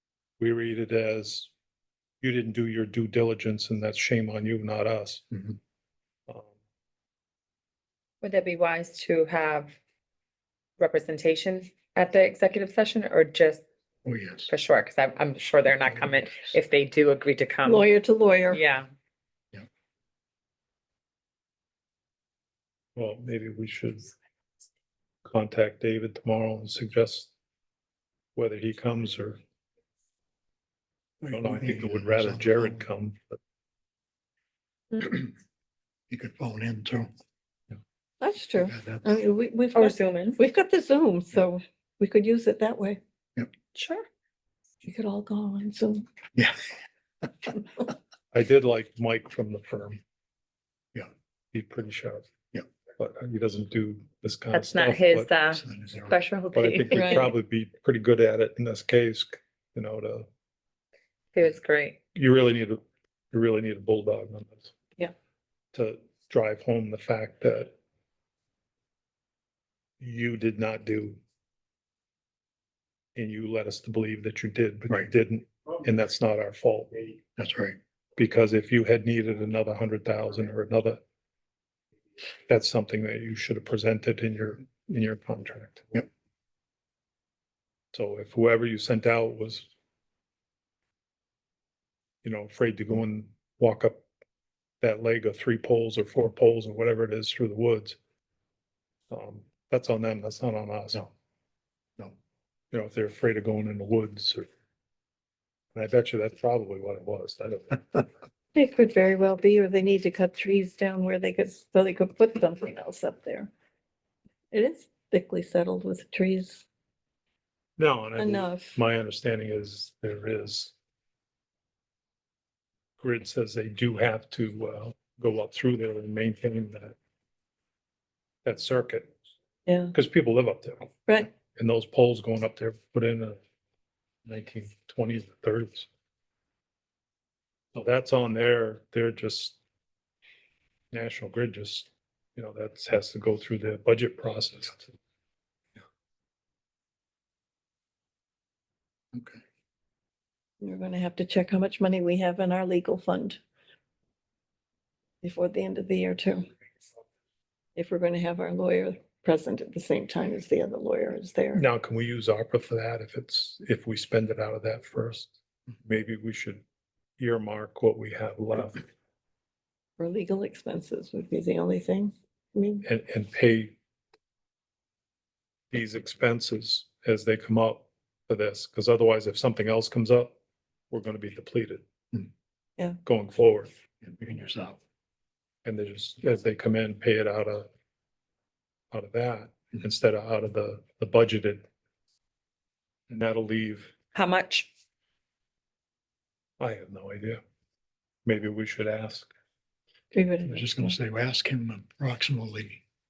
we read it as you didn't do your due diligence and that's shame on you, not us. Mhm. Um, Would that be wise to have representation at the executive session or just Oh, yes. for sure? Because I'm, I'm sure they're not coming if they do agree to Um, come. lawyer to lawyer. Yeah, Well, maybe we should contact David tomorrow and suggest whether he comes or, I don't know, I think I would rather Jared come, but You could phone in too. That's true. Yeah, that- I mean, we, we've, Oh, or got- Zoom in. we've got the Zoom, so we could use it that way. Sure. You could all go on Zoom. Yeah, I did like Mike from the firm. Yeah. He's pretty sharp. Yeah. But he doesn't do this kind of That's stuff. not his, but- uh, so that is our- But I think specialty. we'd Right. probably be pretty good at it in this case, you know, to, It was great. you really need, a you really need a bulldog on this. Yeah. To drive home the fact that you did not do and you led us to believe that you did, but you Right. didn't, and that's not our fault. That's right. Because if you had needed another hundred thousand or another, that's something that you should have presented in your, in your contract. Yep. So if whoever you sent out was, you know, afraid to go and walk up that leg of three poles or four poles or whatever it is through the woods, um, that's on them, that's not on us. No. No. You know, if they're afraid of going in the woods or, and I bet you that's probably what it was. I don't, It could very well be, or they need to cut trees down where they could, so they could put something else up there. It is thickly settled with trees no, and I believe- enough. My understanding is there is. Grid says they do have to uh go up through there and maintain that. That circuit, Yeah, because people live up there right. and those poles going up there put in the nineteen twenties, thirties. So that's on there, they're just. National Grid just, you know, that has to go through the budget process. Okay. We're gonna have to check how much money we have in our legal fund before the end of the year too. If we're gonna have our lawyer present at the same time as the other lawyer is there. Now, can we use ARPA for that if it's, if we spend it out of that first? Maybe we should earmark what we have left Or legal expenses would be the only thing. I mean, and, and pay these expenses as they come up for this, because otherwise if something else comes up, we're gonna be depleted. Hmm. Yeah. Going forward, And bring yourself. and they just, as they come in, pay it out of, out of that, Mhm. instead of out of the, the budgeted. And that'll leave How much? I have no idea. Maybe we should ask. we I was would, just gonna say, well, ask him approximately